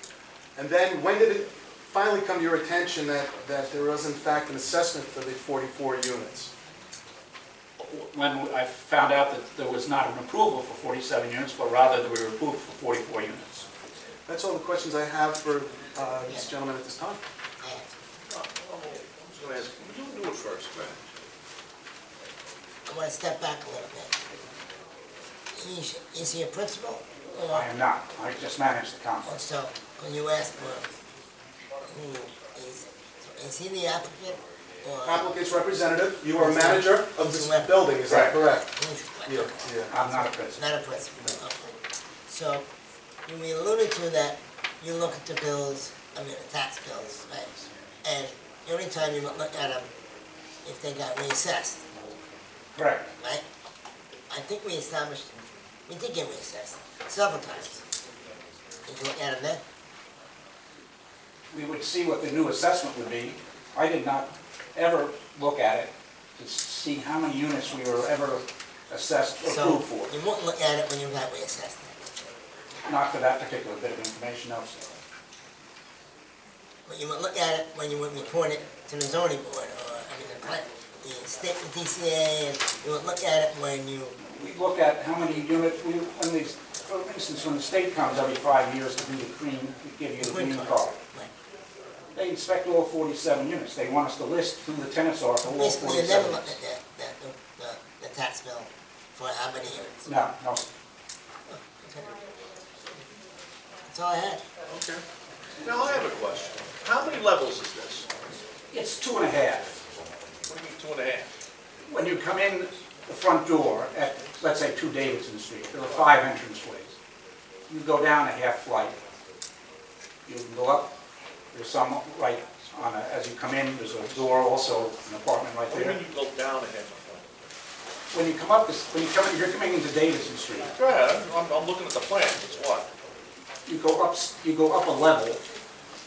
And then, when did it finally come to your attention that, that there was in fact an assessment for the 44 units? When I found out that there was not an approval for 47 units, but rather that we were approved for 44 units. That's all the questions I have for uh, this gentleman at this time. I was gonna ask, you do it first, man. I want to step back a little bit. Is, is he a principal? Or- I am not, I just managed the Or complex. so, when you ask for who is, is he the applicant or Applicant's representative, you are manager of this building, is that correct? who's? Yeah, yeah. I'm not a president. Not a principal, okay. So, you we alluded to that, you look at the bills, I mean, the tax bills, right? And the only time you look at them, if they got reassessed, Correct. right? I think we established, we did get reassessed several times. Did you look at them then? We would see what the new assessment would be. I did not ever look at it to see how many units we were ever assessed, So approved for. you won't look at it when you got reassessed then, Not for that particular bit of information, no, sir. but you would look at it when you would report it to the zoning board or, I mean, the plan, the state, the DCA, and you would look at it when you, We look at how many units, we, when these, for instance, when the state comes every five years to do the green, to give you the green card. right? They inspect all 47 units. They want us to list who the tenants are for all Basically, you never 47. looked at the, the, the, the- the tax bill for how many years. No, no. That's all I had. Okay. Now, I have a question. How many levels is this? It's two and a half. What do you mean, two and a half? When you come in the front door at, let's say, 2 Davidson Street, there are five entranceways. You go down a half flight. You can go up, there's some right on, a- as you come in, there's a door also, an apartment right What do you there. mean you go down a half? When you come up, this- when you come, in- you're coming into Davidson Street, Go ahead, I'm, I'm looking at the plan, it's what? you go up, s- you go up a level,